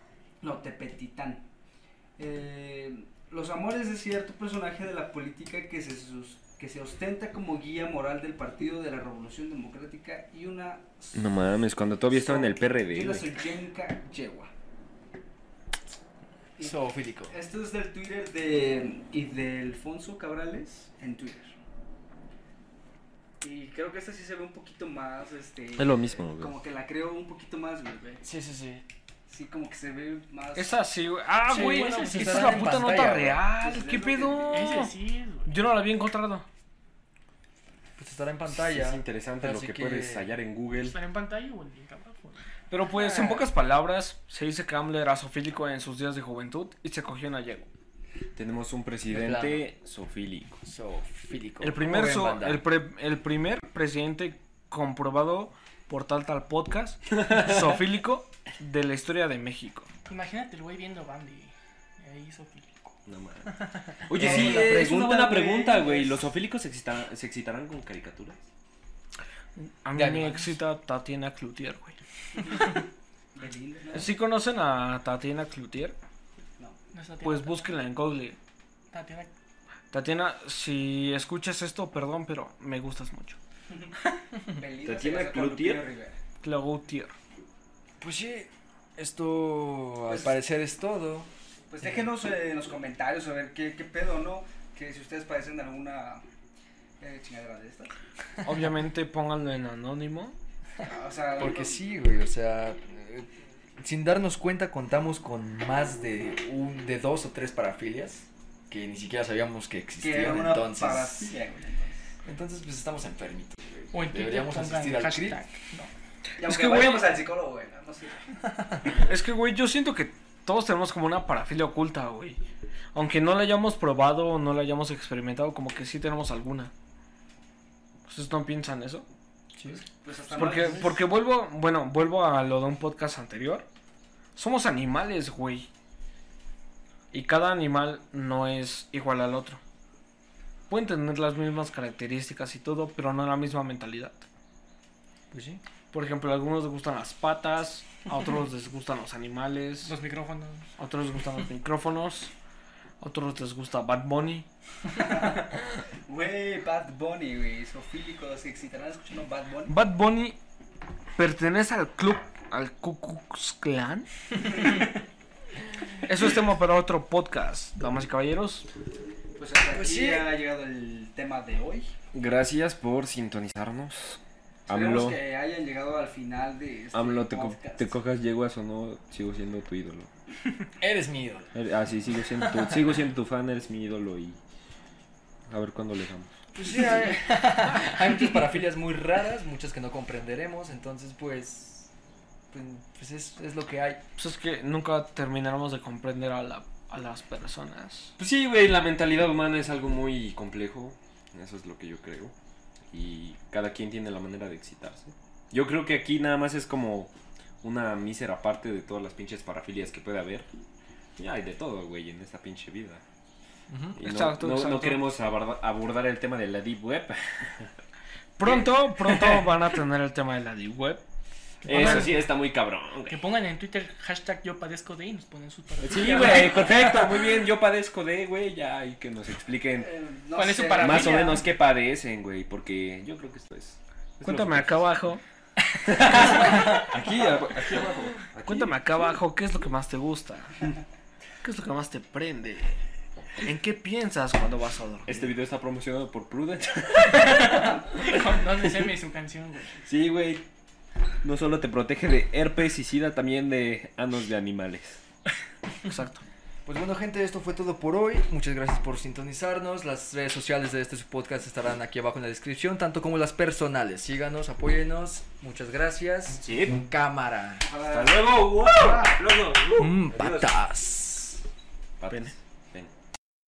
no, Tepetitán. Eh, los amores de cierto personaje de la política que se, sus- que se ostenta como guía moral del Partido de la Revolución Democrática y una... No mames, cuando todavía estaba en el y PRD, una güey. soyenca yegua. Y- Zoofílico. esto es del Twitter de y de Alfonso Cabrales en Twitter. Y creo que esta sí se ve un poquito más, este. Es lo mismo, güey. Como que la creo un poquito más, güey. güey. Sí, sí, sí. Sí, como que se ve más. Es así, güey. Ah, Sí, güey. bueno, esa sí, es está la pues, en puta pantalla, nota güey. real. Pues, ¿Qué es lo que pedo? Ese sí es, güey. Yo no la había encontrado. Pues estará en Sí, pantalla. es interesante lo Así que, que- puedes hallar en Google. ¿Estará en pantalla o en link abajo? Pero pues, Ah. en pocas palabras, se dice que AMLO era zoofílico en sus días de juventud y se cogió una yegua. Tenemos un presidente zoofílico. Zoofílico. El primer, Joven so- banda. el, pre- el primer presidente comprobado por tal tal podcast zoofílico de la historia de México. Imagínate el güey viendo Bambi. Ahí zoofílico. No mames. Oye, No, sí, Eh, la es una pregunta, buena güey. pregunta, güey. ¿Los zoofílicos se, excita- se excitarán con caricaturas? A mí De me animales. excita Tatiana Cloutier, güey. Belinda, ¿no? ¿Sí conocen a Tatiana Cloutier? No es Tatiana- Pues búsquenla en Google. Tatiana- Tatiana, si escuchas esto, perdón, pero me gustas mucho. Belinda se ¿Tatiana casa con Cloutier? Lupillo Rivera. Cloutier. Pues sí, esto al Pues- parecer es todo. Pues déjenos eh, en los comentarios a ver qué, qué pedo, ¿no? Que si ustedes padecen de alguna eh, chingadera de estas. Obviamente pónganlo en anónimo. Ah, O sea, Porque no- sí, güey, o sea, eh, sin darnos cuenta contamos con más de un, de dos o tres parafilias que ni siquiera sabíamos que Que era existían, una entonces, parafilia, güey, entonces. entonces pues estamos enfermitos, güey. O en Twitter Deberíamos pongan asistir al hashtag. CRIP. Y Es aunque que, güey- vayamos al psicólogo, güey, no, no sé. Es que, güey, yo siento que todos tenemos como una parafilia oculta, güey. Aunque no la hayamos probado o no la hayamos experimentado, como que sí tenemos alguna. ¿Ustedes no piensan eso? Pues hasta Porque, más- porque vuelvo, bueno, vuelvo a lo de un podcast anterior. Somos animales, güey. Y cada animal no es igual al otro. Pueden tener las mismas características y todo, pero no la misma mentalidad. Pues sí. Por ejemplo, a algunos les gustan las patas, a otros les gustan los animales, Los micrófonos. a otros les gustan los micrófonos, a otros les gusta Bad Bunny. Güey, Bad Bunny, güey. Sofílicos se excitarán escuchando Bad Bunny. Bad Bunny pertenece al club, al Ku Klux Klan. Eso es tema para otro podcast, damas y caballeros. Pues hasta Pues aquí sí. ya ha llegado el tema de hoy. Gracias por sintonizarnos. Esperemos AMLO, que hayan llegado al final de este AMLO te, co- podcast. te cojas yeguas o no, sigo siendo tu ídolo. Eres mi ídolo. Eres- Ah, sí, sigo siendo tu, sigo siendo tu fan, eres mi ídolo y... A ver cuándo le damos. Pues sí, hay, hay muchas parafilias muy raras, muchas que no comprenderemos, entonces pues, pues, pues es, es lo que hay. Pues es que nunca terminaremos de comprender a, la- a las personas. Pues sí, güey, la mentalidad humana es algo muy complejo. Eso es lo que yo creo. Y cada quien tiene la manera de excitarse. Yo creo que aquí nada más es como una mísera parte de todas las pinches parafilias que puede haber. Y hay de todo, güey, en esta pinche vida. Y no- Exacto, no, no exacto. queremos aborda- abordar el tema de la deep web. Pronto, pronto van a tener el tema de la Deep Web. Eso sí está muy cabrón, Que güey. pongan en Twitter hashtag yo padezco de y nos ponen sus parafilias. Sí, güey, perfecto, muy bien. Yo padezco de, güey, ya, y que nos expliquen Eh, no ¿Cuál es su sé, parafilia? más o menos qué padecen, güey, porque yo creo que esto es. es lo Cuéntame que- acá abajo, Aquí, ab- aquí abajo. aquí. cuéntame acá abajo qué es lo que más te gusta. ¿Qué es lo que más te prende? ¿En qué piensas cuando vas a dormir? Este video está promocionado por Prudence. Con Don SM y su canción, güey. Sí, güey. No solo te protege de herpes y sida, también de anos de animales. Exacto. Pues bueno gente, esto fue todo por hoy. Muchas gracias por sintonizarnos. Las redes sociales de este podcast estarán aquí abajo en la descripción, tanto como las personales. Síganos, apóyenos. Muchas gracias. Sí. Cámara. Ojalá- Hasta luego. ¡Wow! Luego. ¡wow! Mm, Adiós. patas. Patas. Pene. Ven.